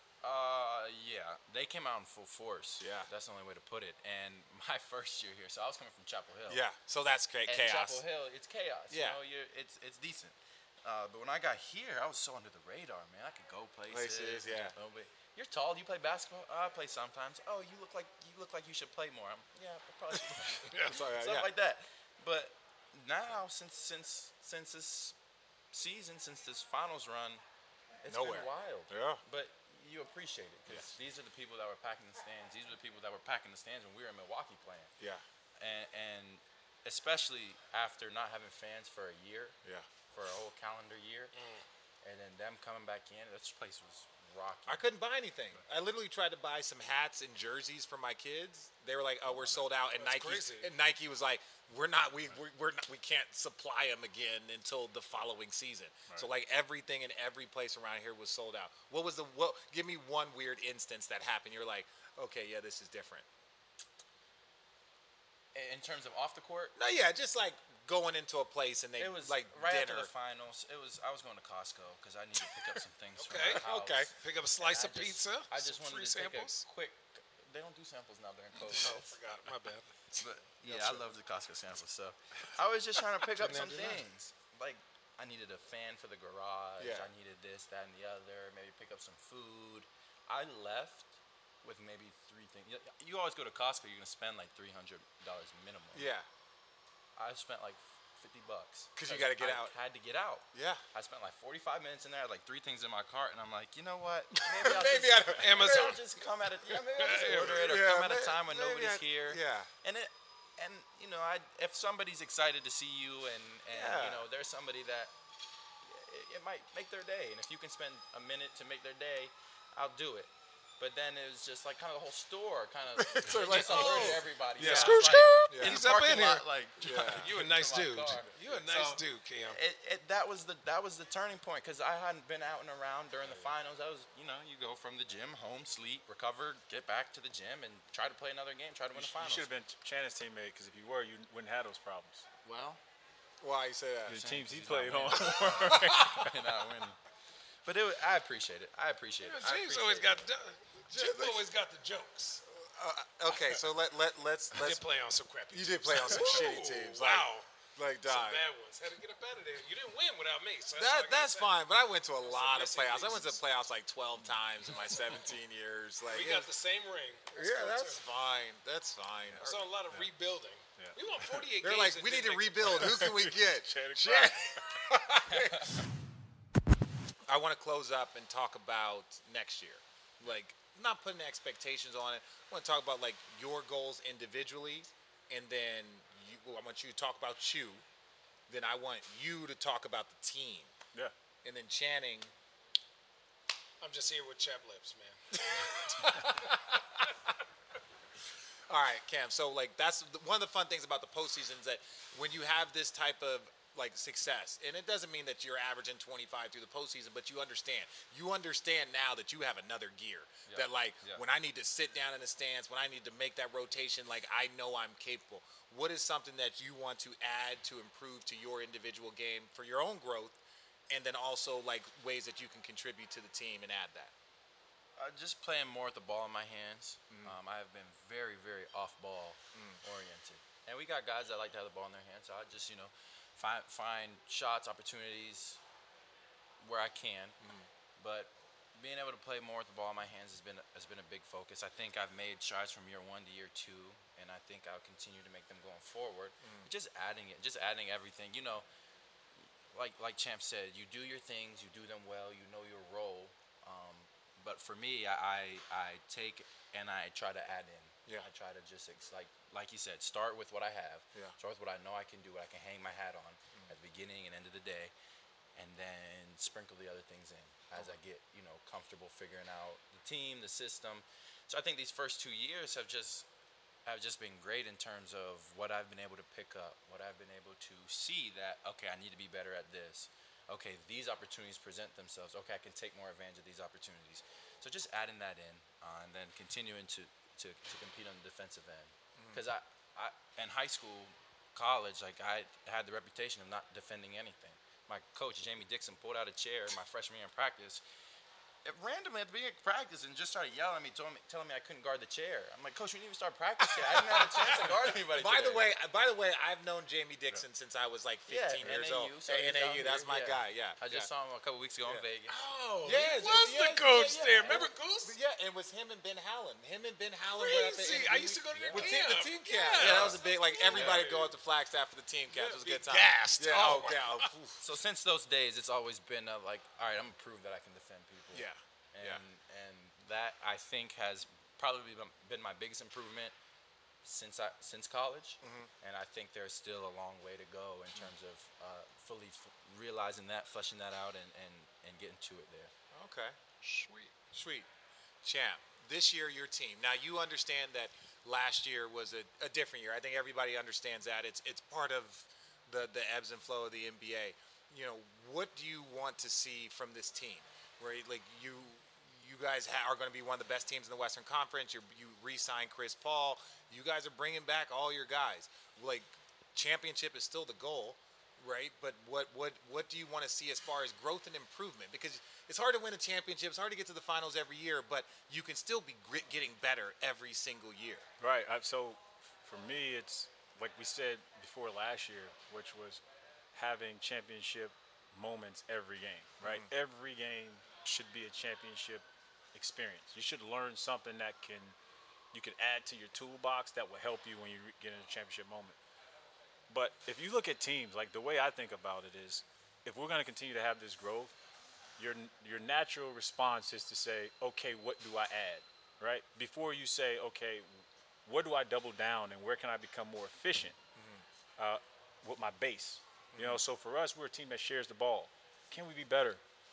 Uh, yeah, they came out in full force. Yeah. that's the only way to put it. And my first year here, so I was coming from Chapel Hill. Yeah. So that's ca- and chaos. Chapel Hill, it's chaos. Yeah. You know, you're, it's it's decent. Uh, but when I got here, I was so under the radar, man. I could go places. Places, yeah. Nobody- You're tall. You play basketball? "Oh, I play sometimes. Oh, you look like you look like you should play more. I'm, yeah, I probably should. Yeah, sorry, Stuff yeah. like that. But now, since since since this season, since this finals run, it's Nowhere. been wild. Yeah. But you appreciate it because these are the people that were packing the stands. These are the people that were packing the stands when we were in Milwaukee playing Yeah. and, and especially after not having fans for a year, Yeah. for a whole calendar year, mm. and then them coming back in, this place was rocking. I couldn't buy anything. I literally tried to buy some hats and jerseys for my kids. They were like, "Oh, we're sold out," and Nike and Nike was like, "We're not. We we're, we're not, we can't supply them again until the following season." So like everything in every place around here was sold out. What was the what? Give me one weird instance that happened. You're like, "Okay, yeah, this is different." In- terms of off the court, No, yeah, just like going into a place and they it was like right dinner. after the finals. It was I was going to Costco because I needed to pick up some things. for Okay, okay. Pick up a slice I of just- pizza. I just wanted to samples. take a quick. They don't do samples now during oh, COVID. Oh, forgot. My bad. But yeah, I love the Costco samples. So I was just trying to pick up some things. Like I needed a fan for the garage. Yeah. I needed this, that, and the other. Maybe pick up some food. I left with maybe three things. You, you always go to Costco, you're gonna spend like three hundred dollars minimum. yeah, I spent like fifty bucks. Cause you gotta get I out. Had to get out. yeah. I spent like 45 minutes in there, I had like three things in my cart, and I'm like, you know what? Maybe I'll Maybe just, don't- maybe Amazon. I'll just come at it. Yeah, maybe I'll just order it or Yeah, come at a time when nobody's I- here. yeah. And it, and you know, I if somebody's excited to see you, and and you know, there's somebody that it, it might make their day, and if you can spend a minute to make their day, I'll do it. But then it was just like kind of the whole store kind of So just like, alerted oh. everybody. Yeah. So Skirt, it's like, skirt. In He's the up parking in lot, here. like You a nice dude. car. You a nice So, dude, Cam. It, it, that was the that was the turning point because I hadn't been out and around during the finals. I was, you know, you go from the gym, home, sleep, recover, get back to the gym, and try to play another game, try to win You, the sh- you should have been Shannon's teammate because if you were, you wouldn't have those problems. well, Why you say that? The teams he played on. you're not winning. But it, wa- I appreciate it. I appreciate it. I James always got the- James always got the jokes. Uh, okay, so let let let's I let's did play on some crappy. You did play on some shitty teams. Like, Wow. Like, Some bad ones. Had to get up out of there. You didn't win without me. So that's, That, that's fine, but I went to a lot of playoffs. I went to playoffs like 12 times in my 17 years. Like, We got was- the same ring. That's yeah, that's too. fine. That's fine. I saw a lot of rebuilding. Yeah. We won 48 They're games. like, we need to rebuild. Who can we get? I want to close up and talk about next year. Like, not putting expectations on it. I want to talk about like your goals individually, and then you, well, I want you to talk about you. Then I want you to talk about the team, yeah. and then Channing. I'm just here with chap lips, man. All right, Cam. So like that's one of the fun things about the postseason is that when you have this type of like success, and it doesn't mean that you're averaging 25 through the postseason, but you understand. You understand now that you have another gear. Yeah, That like yeah. when I need to sit down in the stands, when I need to make that rotation, like I know I'm capable. What is something that you want to add to improve to your individual game for your own growth, and then also like ways that you can contribute to the team and add that? Uh, just playing more with the ball in my hands. Um, I have been very, very off-ball oriented, and we got guys that like to have the ball in their hands. So I just, you know, find find shots, opportunities where I can. But being able to play more with the ball in my hands has been has been a big focus. I think I've made strides from year one to year two, and I think I'll continue to make them going forward. Just adding it, just adding everything. You know, like like Champ said, you do your things, you do them well, you know your role. Um, but for me, I, I I take and I try to add in. Yeah. I try to just ex- like like you said, start with what I have. Yeah. Start with what I know I can do, what I can hang my hat on at the beginning and end of the day, and then sprinkle the other things in as I get you know comfortable figuring out the team, the system. So I think these first two years have just have just been great in terms of what I've been able to pick up, what I've been able to see that okay, I need to be better at this. Okay, these opportunities present themselves. Okay, I can take more advantage of these opportunities. So just adding that in, uh, and then continuing to, to, to compete on the defensive end. Because I, I in high school, college, like I had the reputation of not defending anything. My coach Jamie Dixon pulled out a chair my freshman year in practice randomly at the beginning of practice and just started yelling at me, told me, telling me I couldn't guard the chair. I'm like, Coach, we didn't even start practice yet. I didn't have a chance to guard anybody. By the way, by the way, I've known Jamie Dixon since I was like 15 yeah, years NAU, old. So Hey, NAU, that's my yeah. guy. Yeah, I just saw him a couple weeks ago in Vegas. Oh, Yeah, he was yeah, the coach there. Remember Goose? Yeah, it was him and Ben Howland. Him and Ben Howland were at the Crazy. I used to go to their with team, the camp. team camp. Yeah. That was a big like everybody go up to Flagstaff for the team camp. It was a good time. gassed. Yeah. Oh yeah. oh. So since those days, it's always been uh, like, all right, I'm gonna prove that I can defend people. Yeah. And Yeah. and that I think has probably been- my biggest improvement since I since college. Mm-hmm. And I think there's still a long way to go in terms of uh, fully f- realizing that, fleshing that out, and, and and getting to it there. Okay. Sweet. Sweet. Champ, this year your team. Now you understand that last year was a, a different year. I think everybody understands that. It's it's part of the, the ebbs and flow of the NBA. You know, what do you want to see from this team? Where like you guys ha- are going to be one of the best teams in the Western Conference. You're, you re-signed Chris Paul. You guys are bringing back all your guys. Like championship is still the goal, right? But what what what do you want to see as far as growth and improvement? Because it's hard to win a championship. It's hard to get to the finals every year, but you can still be getting better every single year. Right. I, so for me, it's like we said before last year, which was having championship moments every game. Right. Mm-hmm. Every game should be a championship experience. You should learn something that can you can add to your toolbox that will help you when you get in a championship moment. But if you look at teams, like the way I think about it is, if we're going to continue to have this growth, your your natural response is to say, okay, what do I add, right? Before you say, okay, where do I double down and where can I become more efficient mm-hmm. uh, with my base? You know, mm-hmm. so for us, we're a team that shares the ball. Can we be better